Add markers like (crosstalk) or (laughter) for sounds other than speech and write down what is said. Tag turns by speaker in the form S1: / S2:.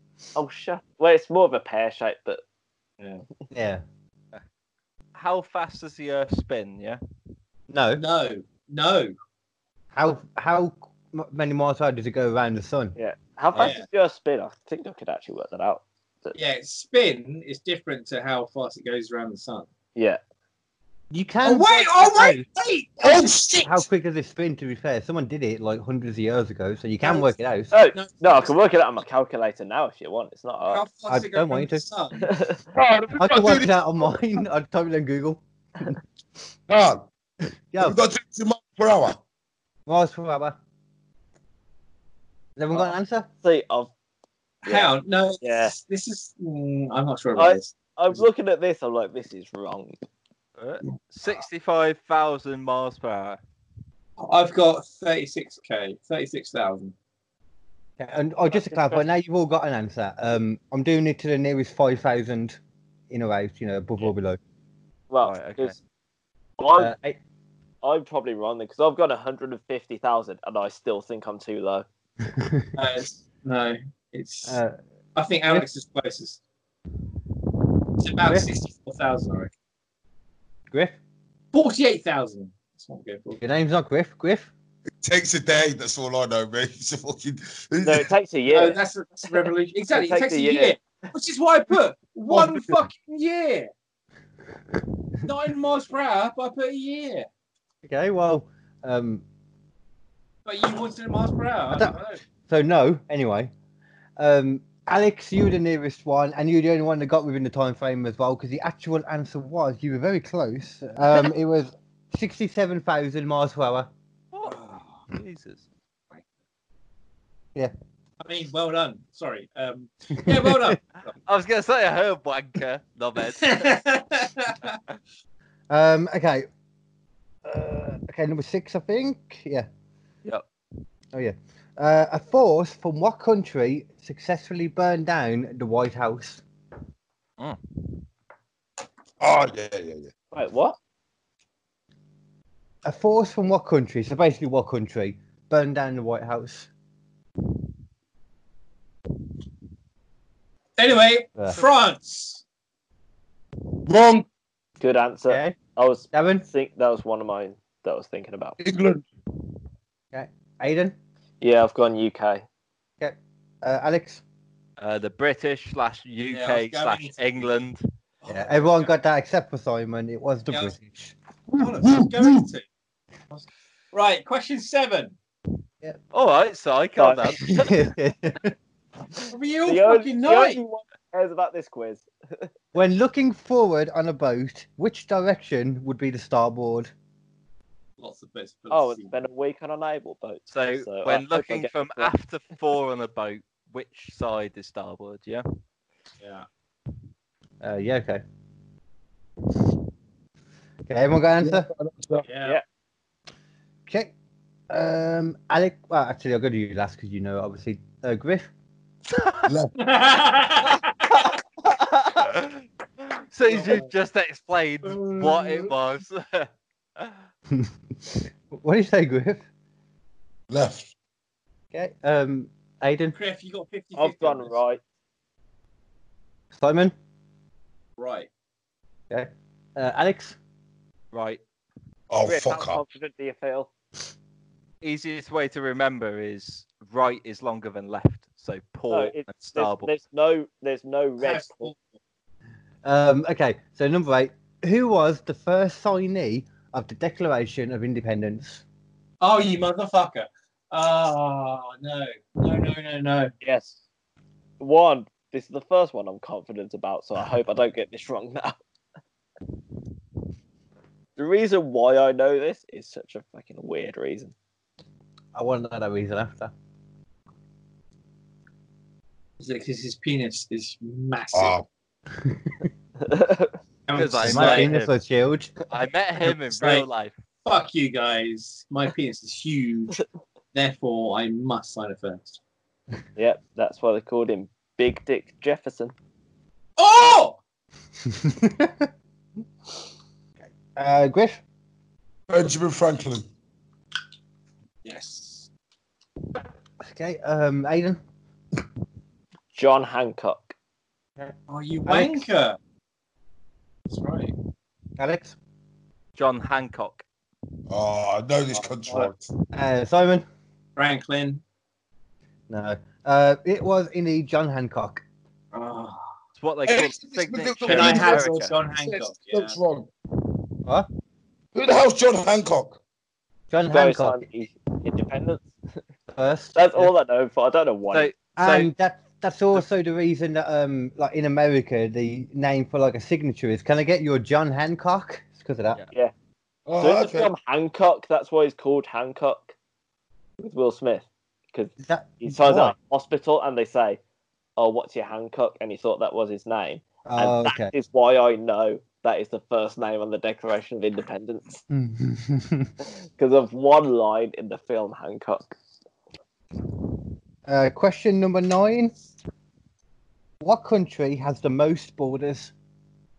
S1: Oh shut. Well, it's more of a pear shape, but
S2: Yeah.
S3: how fast does the earth spin yeah
S1: Ah.
S2: No.
S4: no, no.
S2: How how m- many miles per hour does it go around the sun?
S1: how fast
S4: Yeah.
S1: is your spin? I think I could actually work that out.
S4: Yeah, its spin is different to how fast it goes around the
S2: Um,
S4: sun.
S1: Yeah.
S2: You
S4: Oh,
S2: can.
S4: wait, oh, wait, wait.
S5: Oh shit!
S2: How quick does it spin? To be fair, someone did it like hundreds of years ago, so you can work it out.
S5: Uh,
S1: Oh
S4: No,
S1: no, I can work it out on my calculator now if you want. It's not
S4: How
S1: hard.
S4: fast
S2: I
S4: it goes
S2: don't want
S4: around
S2: you
S4: the
S2: to.
S4: sun?
S5: God, we've
S2: I
S5: got
S2: can
S5: to
S2: work
S5: do
S2: it
S5: this.
S2: out on mine. (laughs) I'd type it in Google.
S5: God,
S2: Yeah,
S5: We've got to do this in miles per hour.
S2: miles per hour. Then we got an answer.
S1: See, I've Yeah.
S4: How? No,
S1: Yeah.
S4: this, this is. mm, I'm not sure
S1: I-
S4: about this.
S1: I'm looking at this. I'm like, this is wrong.
S3: Uh, 65,000 miles per hour
S4: I've got 36k, 36,000.
S2: Okay, And oh, just to clarify, now you've all got an answer. Um, I'm doing it to the nearest five thousand, in or out, you know, above or below.
S1: Well,
S3: Right, okay.
S1: because
S5: Oh.
S2: Uh, eight-
S1: I'm probably wrong because I've got 150,000 and I still think I'm
S4: (laughs)
S1: too low.
S4: No, Uh, it's, no, it's
S2: uh,
S4: I think Alex is closest. It's about
S2: Griff?
S4: 64,000, I reckon.
S2: Griff,
S4: 48,000. That's what I'm going for.
S2: your name's not Griff. Griff.
S5: It takes a day. That's all I know, man. (laughs) It's a fucking.
S1: No, it takes a
S4: No,
S1: year.
S4: Oh, that's a, that's a revolution. Exactly. It,
S1: It
S4: takes a year. Which is why I put
S1: (laughs)
S4: one fucking year. Nine miles per hour, but I put a year.
S2: Okay, well, um,
S4: But you wanted a miles per hour. I don't know.
S2: So no, anyway. Um, Alex, you were the nearest one, and you were the only one that got within the time frame as well, because the actual answer was you were very close. Um, it was sixty-seven thousand miles per hour.
S3: What?
S1: Ah.
S3: Jesus.
S4: I mean, well done. Sorry. Um, yeah, well
S1: (laughs)
S4: done. (laughs)
S3: I was going to say I heard wanker. Not bad.
S2: Um, okay. Uh, okay, number six, I think. Yeah.
S3: Yep.
S2: Oh yeah. Uh, a force from what country successfully burned down the White House?
S5: Oh yeah, yeah, yeah.
S1: Wait, what?
S2: A force from what country? So basically, what country burned down the White House?
S4: anyway,
S2: Uh,
S4: France.
S5: Wrong.
S1: Good answer.
S2: okay,
S1: I was
S2: Devon,
S1: think that was one of mine that I was thinking about.
S5: England.
S2: Aiden,
S1: Yeah, I've gone UK.
S2: uh, Alex.
S3: uh, the British slash
S4: Yeah, I was
S3: UK slash
S4: going to-
S3: England.
S2: Yeah, everyone got that except for Simon. It was the
S4: Yeah.
S2: British.
S4: What am I going to? Right, question seven.
S3: All right, so I can't
S1: Right.
S3: answer.
S4: Were you all
S1: The only-
S4: fucking
S1: the
S4: night?
S1: only one who cares about this quiz.
S2: (laughs) when looking forward on a boat, which direction would be the starboard?
S4: Lots of bits. but-
S1: Oh, it's been a week on a naval boat.
S3: So,
S1: So I
S3: when
S1: hope I
S3: looking
S1: get
S3: from
S1: this right.
S3: after four on a boat, which side is starboard?
S1: (laughs)
S3: Yeah.
S4: yeah.
S2: Uh, yeah, okay. Okay, everyone got an answer?
S4: yeah.
S1: Yeah.
S2: Okay. Um, Alec, well, actually, I'll go to you last because you know, obviously, uh, Griff. (laughs)
S4: (laughs)
S3: so you just explained what it
S1: Mm.
S3: was. (laughs)
S2: What do you say, Griff?
S5: Left.
S2: Okay. Um, Aiden,
S4: Griff, you got 50
S1: I've gone right.
S2: Simon,
S4: Right.
S2: uh, Alex.
S3: right.
S5: Oh,
S1: Rick,
S5: fuck
S1: how
S5: up.
S1: confident do you feel?
S3: Easiest way to remember is right is longer than left. So port and
S1: it- There's,
S3: starboard.
S1: there's no, there's no red.
S4: Cool.
S2: Um, okay, so number eight. Who was the first signee of the Declaration of Independence?
S4: Oh, you motherfucker. Oh, no. No, no, no, no.
S1: Yes. One. This is the first one I'm confident about, so I hope I don't get this wrong now. (laughs) the reason why I know this is such a fucking weird reason. (laughs)
S2: I want to know that reason after.
S4: It's like, 'cause his penis is massive.
S5: Oh,
S4: I'm
S3: Because I
S4: just
S3: might-
S2: My
S4: like,
S2: penis was huge.
S3: I met
S4: (laughs)
S3: him in
S4: It's
S3: real
S4: like-
S3: life.
S4: fuck you guys. My penis is huge. Therefore, I must sign it first.
S1: Yep, that's why they called him Big Dick Jefferson.
S4: Oh!
S2: uh, Griff,
S5: Benjamin Franklin.
S4: Yes.
S2: okay. Um, Aiden,
S1: John Hancock.
S4: Oh, you
S2: Alex?
S4: wanker. That's right.
S2: Alex,
S3: John Hancock.
S5: Oh, I know this contract.
S2: uh, Simon.
S4: Franklin.
S2: No, uh, it was indeed John Hancock.
S4: Oh.
S3: It's what they
S5: Hey,
S3: call
S5: it's- it's-
S3: signature.
S5: the-
S3: in
S5: the-
S4: And I have
S3: America.
S4: John Hancock. Yeah.
S5: That's wrong.
S2: What?
S5: Who the hell's John Hancock?
S2: John
S1: Goes
S2: Hancock
S1: on e- independence.
S2: first.
S1: That's
S2: Yeah.
S1: all I know, but I don't know why.
S3: So, so
S2: And that that's also the reason that um like in America the name for like a signature is can I get your John Hancock? It's because of that.
S3: Yeah.
S1: So in
S5: Oh,
S1: the
S5: okay.
S1: film Hancock, that's why he's called Hancock with Will Smith.
S2: Is that
S1: He signs
S2: why?
S1: up hospital and they say, Oh, what's your Hancock? And he thought that was his name. And
S2: Oh, okay.
S1: that is why I know that is the first name on the Declaration of Independence
S2: (laughs)
S1: because of one line in the film Hancock.
S2: uh, question number nine. What country has the most borders?